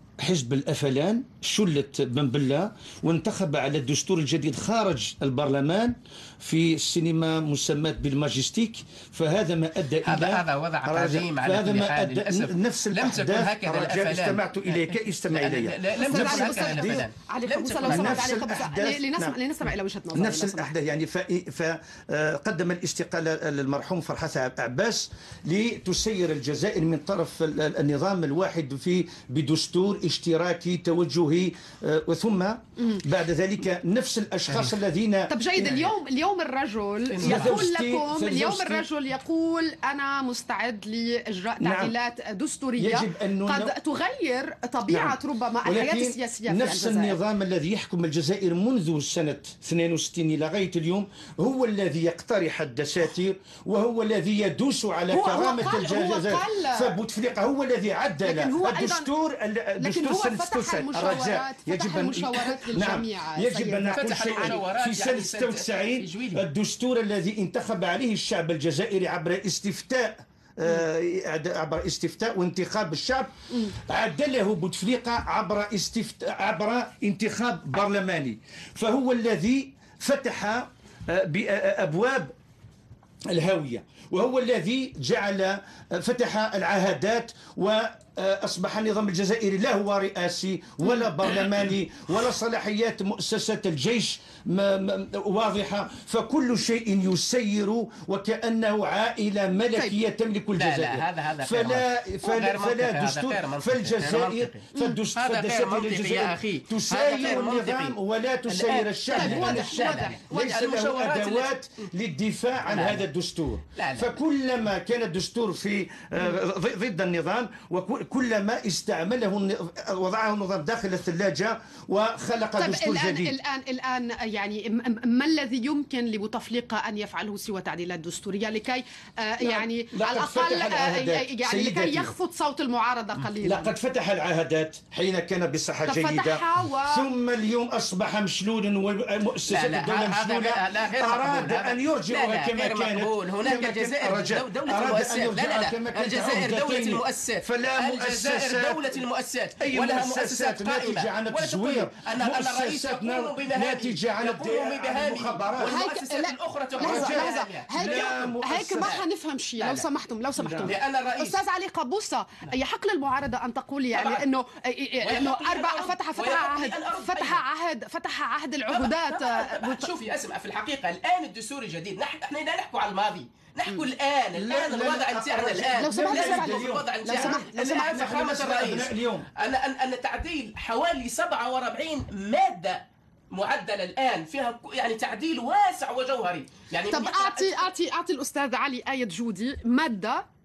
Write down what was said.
حزب الأفلان شلة بن بلة وانتخب على الدستور الجديد خارج البرلمان في السينما مسماة بالماجستيك فهذا ما أدى إلى هذا هذا وضع قديم على هذا ما أدى نفس لم تكن هكذا الأفلام. استمعت إليك استمع الي لم تكن هكذا الافلام نفس الأحداث. لنستمع إلى وجهة نظر نفس الأحداث. يعني فقدم الاستقالة المرحوم فرحات عباس لتسير الجزائر من طرف النظام الواحد في بدستور اشتراكي توجهي وثم بعد ذلك نفس الأشخاص الذين طب جيد اليوم اليوم اليوم الرجل يقول لكم اليوم الرجل يقول أنا مستعد لإجراء نعم. تعديلات نعم. أن قد تغير طبيعة نعم. ربما الحياة السياسية نفس في النظام الذي يحكم الجزائر منذ سنة 62 لغاية اليوم هو الذي يقترح الدساتير وهو الذي يدوس على هو الجزائر فبوتفليقة هو الذي عدل الدستور الدستور سنة 66 الرجاء يجب أن نعم يجب أن نقول شيئا في سنة 96 الدستور الذي انتخب عليه الشعب الجزائري عبر استفتاء آه، عبر استفتاء وانتخاب الشعب عدله بوتفليقة عبر استفتاء عبر انتخاب برلماني. فهو الذي فتح آه، بأبواب الهاوية وهو الذي جعل فتح العهدات و أصبح النظام الجزائري لا هو رئاسي ولا برلماني ولا صلاحيات مؤسسات الجيش واضحة. فكل شيء يسير وكأنه عائلة ملكية طيب. تملك الجزائر لا لا هذا هذا فلا فلا, فلا دستور فالجزائر فالدستور الجزائر تساير النظام ولا تساير الشعب. ليس له أدوات للدفاع عن هذا الدستور. فكلما كان الدستور في آه، ضد النظام كلما استعمله وضعه النظام داخل الثلاجة وخلق طيب دستور الآن جديد. الآن الآن يعني ما الذي يمكن لبوتفليقة أن يفعله سوى تعديلات دستورية لكي آه، يعني على الأقل آه، يعني لكي يخفض صوت المعارضة قليلا. لقد فتح العهدات حين كان بصحة جيدة. و... ثم اليوم أصبح مشلولا ومؤسسات الدولة مشلولة. أراد أن يرجعها كما كانت. هناك الجزائر دولة المؤسسات لا لا لا الجزائر دولة المؤسسات فلا الجزائر دولة المؤسسات أي ولها مؤسسات قائمة ناتجة عن التزوير؟ أن الرئيس يقوم ناتجة عن المخابرات والمؤسسات الأخرى لحظة هيك هيك ما حنفهم شيء لو سمحتم لو سمحتم. لأن الرئيس أستاذ علي قابوسة يحق للمعارضة أن تقول يعني إنه إنه أربع فتح فتح عهد فتح عهد فتح عهد العهودات شوفي أسمع في الحقيقة الآن الدستور الجديد نحن لا نحكي على الماضي. نحكوا الآن. الآن الوضع نتاعنا الآن. لو سمحت الوضع لو سمحت لو سمحت. فخامة الرئيس. اليوم. ان ان تعديل حوالي 47 مادة معدلة الآن فيها يعني تعديل واسع وجوهري. يعني طب اعطي اعطي أعطي الأستاذ علي آية جودي. مادة